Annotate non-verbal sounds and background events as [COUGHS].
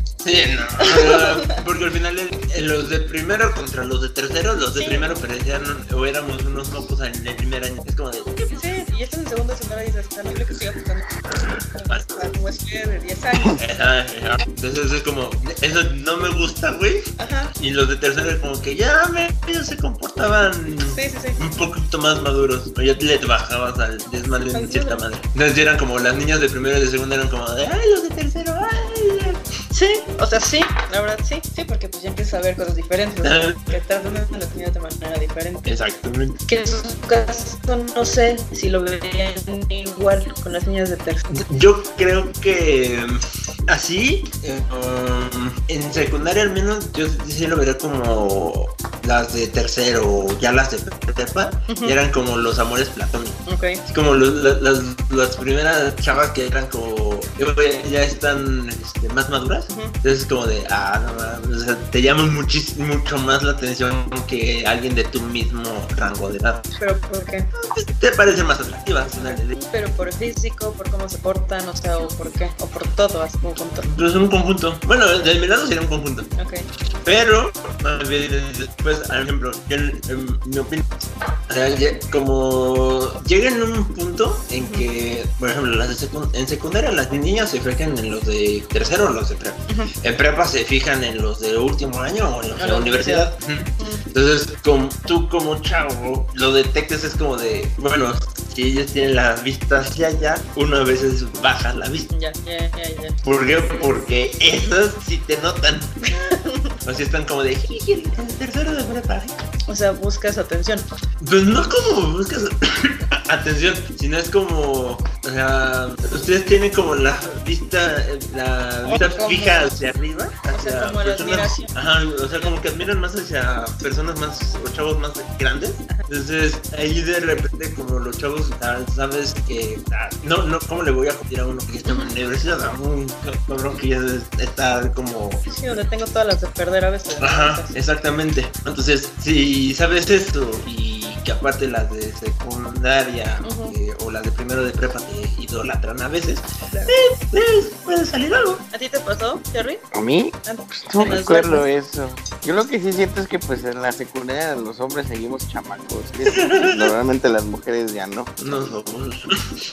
Sí, no. Porque al final el- los de primero contra los de tercero, los de Sí. primero parecían o éramos unos mocos en el primer año. Es como de, Sí, y ya estás en segundo de secundaria y dices, tan libre que estoy apostando a tu huésped de 10 años. Ajá, ajá. Entonces es como, eso no me gusta, güey. Ajá, Y los de tercero es como que ya me, ellos se comportaban sí, sí, sí. un poquito más maduros. O ya te le bajabas al desmadre de cierta manera. Entonces ya eran como las niñas de primero y de segundo eran como de, ay, los de tercero, ay. Sí, o sea, sí, la verdad sí, sí, porque pues ya empiezas a ver cosas diferentes, o sea, que tratan de la comida de manera diferente. Exactamente. Que en sus casos no sé si lo verían igual con las niñas de tercero. Yo creo que mm, así, eh, um, en secundaria al menos, yo sí lo vería como las de tercero o ya las de prepa, Ujú. y eran como los amores platónicos. Ok. Es como los- la- las, las primeras chavas que eran como yo creo que ya están este, más maduras. ujú. Entonces es como de, ah, no mames, o sea, te llama muchis- mucho más la atención que alguien de tu mismo rango de edad. Pero por qué? Pues, te parece más atractiva. al final del día. Pero por físico, por cómo se portan, o sea, o por qué, o por todo, así como con todo. Pues un conjunto. Bueno, de mi lado sería un conjunto. Ok. Pero, más bien, después, por ejemplo, yo, en- en mi opinión, o sea, ya- como llega en un punto en que, por ejemplo, las de secun- en secundaria las niñas se fijan en los de tercero o los de prepa. Ujú. En prepa se fijan en los de último año o en los A de la la universidad. Mm, Entonces, como, tú como chavo, lo detectas es como de, bueno, si ellos tienen las vistas hacia allá, uno a veces baja la vista. Ya, ya, ya, ya. ¿Por qué? Porque esas sí te notan. [LAUGHS] o sea, están como de "Jiji, el tercero de prepa. O sea, buscas atención. Pues no como buscas [COUGHS] atención, sino es como, o sea, ustedes tienen como la vista, la vista Como- fija hacia arriba. sea, Hacia como la admiración. ajá, o sea, como que admiran más hacia personas más, o chavos más grandes. Entonces, ahí de repente como los chavos, ah, sabes que, ah, no, no, ¿cómo le voy a copiar a uno que ya está en la universidad? A un cabrón que ya está como Sí, donde tengo todas las de perder a veces. Ajá, Entonces, exactamente. Entonces, si sabes esto y que aparte las de secundaria Ujú. eh, o las de primero de prepa te idolatran a veces, claro. pues, puede salir algo. ¿A ti te pasó, Jerry? ¿A mí? Antes. Ah, No En las recuerdo huertas. eso. Yo lo que sí siento es que pues en la secundaria los hombres seguimos chamacos. ¿sí? Normalmente las mujeres ya no. No somos.